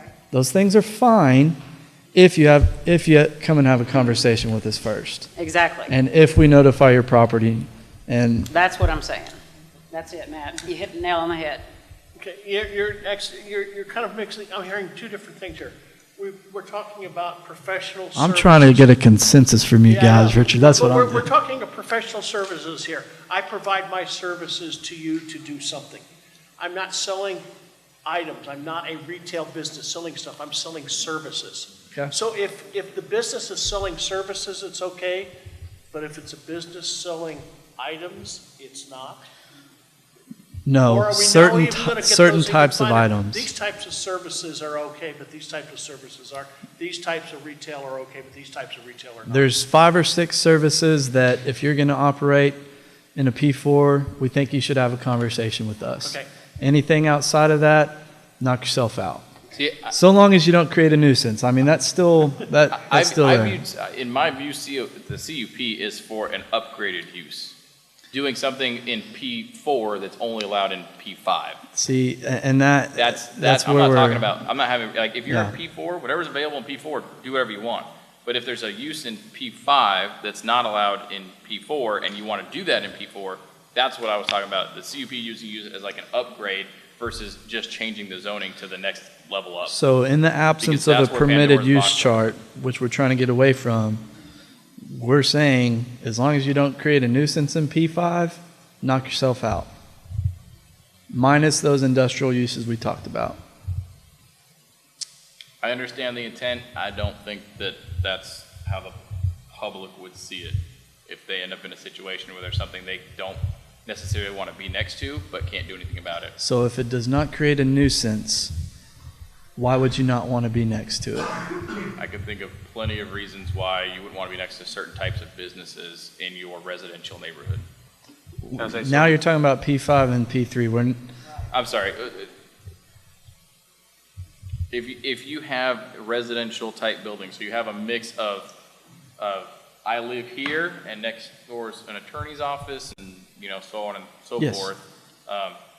Those things are fine if you have if you come and have a conversation with us first, Exactly. and if we notify your property, and That's what I'm saying. That's it, Matt. You hit the nail on the head. Okay, you're, you're, ex- you're, you're kind of mixing, I'm hearing two different things here. We, we're talking about professional services. I'm trying to get a consensus from you Yeah, guys, yeah. Richard. That's But what I'm. we're, we're talking of professional services here. I provide my services to you to do something. I'm not selling items. I'm not a retail business selling stuff. I'm selling services. Okay. So if, if the business is selling services, it's okay, but if it's a business selling items, it's not. Or No, are we now certain even gonna ty- get certain those even types of finer? items. These types of services are okay, but these types of services are, these types of retail are okay, but these types of retail are not. There's five or six services that if you're going to operate in a P4, we think you should have a conversation with us. Okay. Anything outside of that, knock yourself out. See, I- So long as you don't create a nuisance. I mean, that's still that I, that's still I there. viewed, in my view, CO, the CUP is for an upgraded use. Doing something in P4 that's only allowed in P5. See, a- and that That's, that's, I'm where not we're talking about, I'm not having, like, if you're in Yeah. P4, whatever's available in P4, do whatever you want. But if there's a use in P5 that's not allowed in P4 and you want to do that in P4, that's what I was talking about. The CUP using use it as like an upgrade versus just changing the zoning to the next level up. So in the absence Because of a that's where permitted Pandora's use box is. chart, which we're trying to get away from, we're saying as long as you don't create a nuisance in P5, knock yourself out. Minus those industrial uses we talked about. I understand the intent. I don't think that that's how the public would see it. If they end up in a situation where there's something they don't necessarily want to be next to, but can't do anything about it. So if it does not create a nuisance, why would you not want to be next to it? I could think of plenty of reasons why you wouldn't want to be next to certain types of businesses in your residential neighborhood. As I Now said, you're talking about P5 and P3. We're, n- I'm sorry. uh, uh, If, you- if you have residential type buildings, so you have a mix of, of, I live here and next door's an attorney's office and, you know, so on and so Yes. forth. Um,